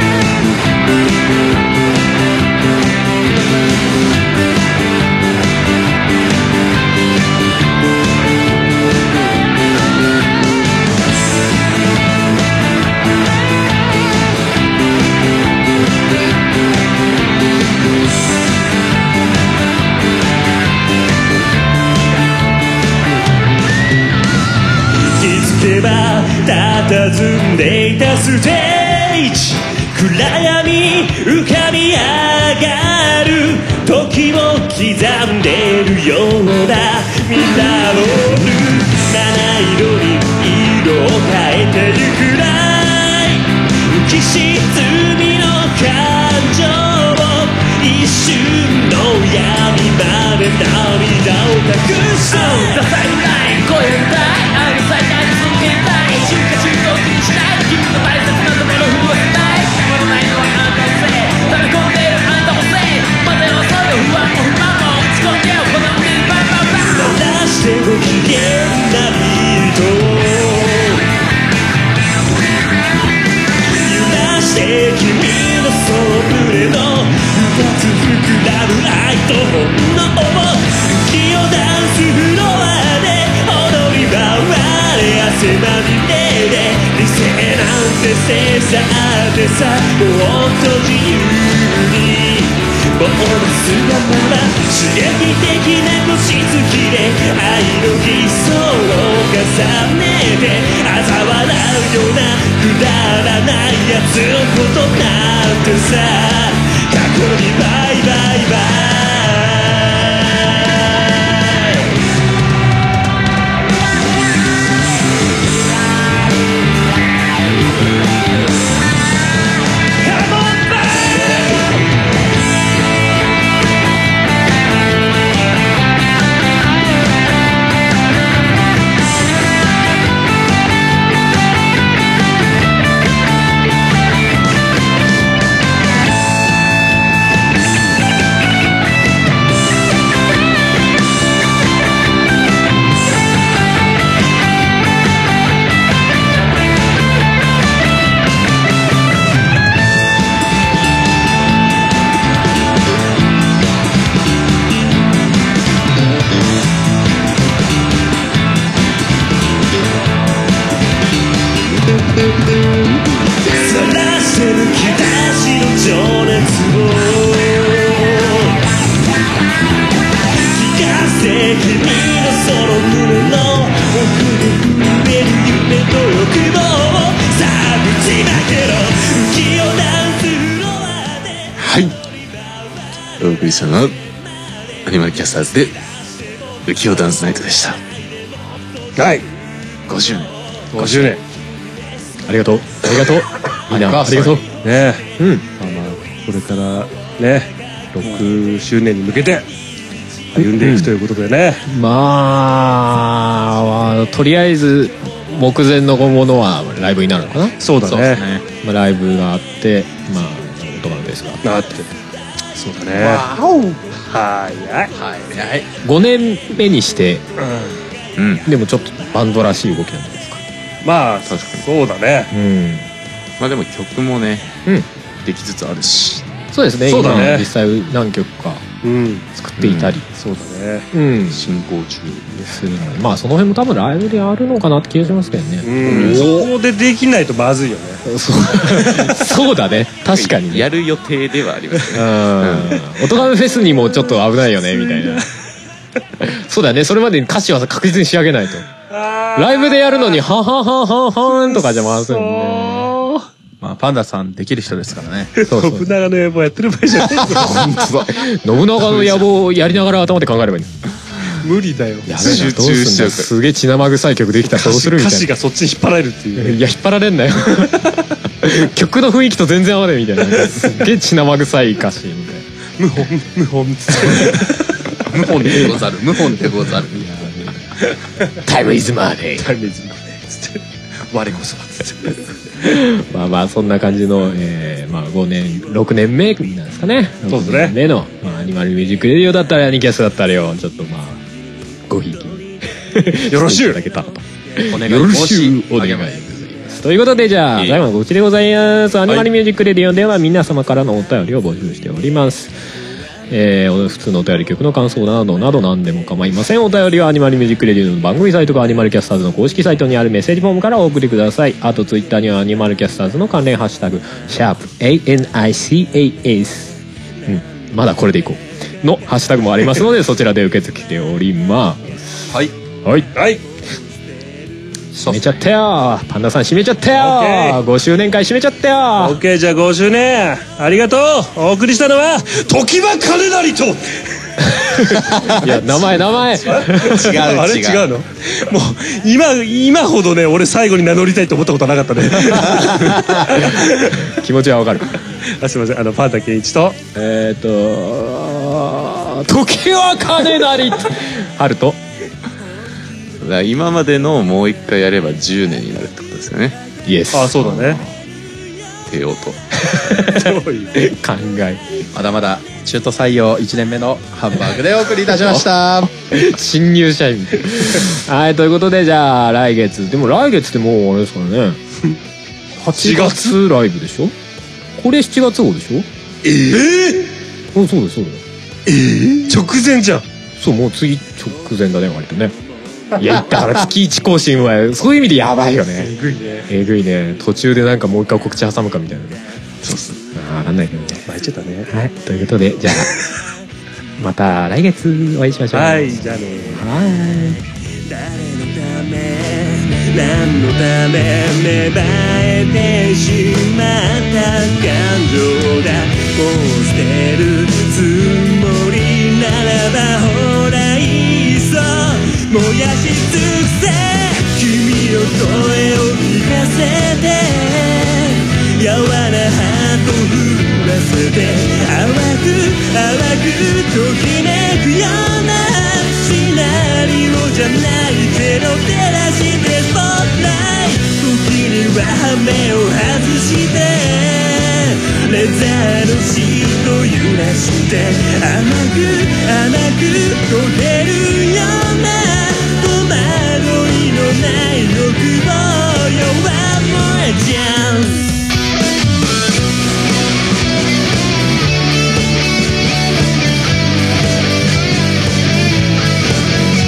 気づけば佇んでいたステージ暗闇浮かび上がる時を刻んでるようなミラーボール七色に色を変えてゆくらい浮き沈みの感情を一瞬の闇まで涙を託す Oh, the sunlight 超えたいあの最大に続けたい進化中毒にしたい君の大切なための不安ない止まらないのはあんたのせい溜め込んでいるあんたのせいまでのそういう不安も不満も落ち込んでよこの胸にバンバンバン出してご機嫌なビート揺らして君のそぶれの二つ膨らむ愛と本能を浮世ダンスフロアで踊り回れ汗まみれで理性なんてせいさてさもっと自由にボーナスがまだ刺激的な星月で愛の偽装を重ねて嘲笑うようなくだらないやつのことなんてさ過去にバイバイバイ「さらしてるき出しの情熱を」「聞かせ君のその胸の奥に埋める夢と欲望を」「さあぶちまけろりしたのは、アニマルキャスターズで、浮世ダンスナイトでした。はい。 50年。 50年。ありがとう。ありがとう。いいな。ありがとう。ねえ。うん。まあまあ、これからね、6周年に向けて、歩んでいくということでね。まあ、とりあえず、目前のものはライブになるのかなそうだそうねです。ね。まあ、ライブがあって、まあ、音楽ですが。なって。そうだね。早い。早い。5年目にして、うん。でもちょっとバンドらしい動きなんじゃないですか。まあ、確かに。そうだね。うん。まあでも曲もね、うんできつつあるし。そうですね。そうだね今実際何曲かうん。作っていたり。そうだね。うん。進行中。するのでまあ、その辺も多分ライブであるのかなって気がしますけどね。うん。そこでできないとまずいよね。そう そうだね。確かにね。やる予定ではありま すうね。ん。音楽フェスにもちょっと危ないよね、みたいな。そうだね。それまでに歌詞は確実に仕上げないと。ライブでやるのに、はんはんはんはんはんとかじゃ回すんで。まあ、パンダさんできる人ですから ね。そうそう。信長の野望やってる場合じゃないぞ信長の野望をやりながら頭で考えればいい。無理だよ。やべえな集どうすん中だしちゃうからすげえ血生臭い曲できたらどうするみた歌いな詞。がそっちに引っ張られるっていうね。いや引っ張られんな よ曲の雰囲気と全然合わないみたいななんかすっげえ血生臭い歌詞みたいな無本、無本っつって。無本でござる。無本でござる。 「タイムイズマーデイタイムイズマネーつって。我こそはつって。」まあまあそんな感じの、えーまあ、5年6年目なんですかねそうですね6年目の、まあ、アニマルミュージックレディオだったりアニキャスだったりをちょっとまあごひいきによろしゅ ういただけたらとお願いよろ申ししゅうお上願いげしま。ますすということでじゃあ最後の告知でございますアニマルミュージックレディオでは皆様からのお便りを募集しておりますえー、普通のお便り曲の感想などなど何でも構いませんお便りはアニマルミュージックレディオの番組サイトかアニマルキャスターズの公式サイトにあるメッセージフォームからお送りくださいあとツイッターにはアニマルキャスターズの関連ハッシュタグ「シャープ #ANICAS」うんまだこれでいこうのハッシュタグもあります のでそちらで受け付けておりますはいはいはい。閉めちゃったよパンダさん閉めちゃったよオッ5周年会閉めちゃったよ OK じゃあ5周年ありがとうお送りしたのは時は金なりといや名前名 前違違うあれ違うのもう今今ほどね俺最後に名乗りたいと思ったことはなか ったね気持ちはわかるあすいませんあのパンタケンイチとえっ、ー、と時は金な りあるとだから今までのもう一回やれば10年になるってことですよね。イエスあそうだね帝王と。どういう考えまだまだ中途採用1年目のハンバーグでお送りいたしました。新入社員 はいということでじゃあ来月でも来月ってもうあれですから ね8月ライブでしょこれ7月号でしょええそうだそうだ直前じゃんそうもう次直前だね割と ねいやだから月1更新はそういう意味でやばいよねえぐいねえぐいね途中でなんかもう一回告知挟むかみたいなねああなんないけどね巻いちゃったねはいということで じゃあまた来月お会いしましょうはいじゃあねはい誰のため何のため芽生えてしまった感情だもう捨てるつもりならばほらいっそ燃やし尽くせ君の声を聞かせて柔らハートを降らせて淡く淡くときめくようなシナリオじゃないけど照らしてスポットライト時には目を外してレザーのシート揺らして甘く甘く溶けるような戸惑いのない欲望よ One more chance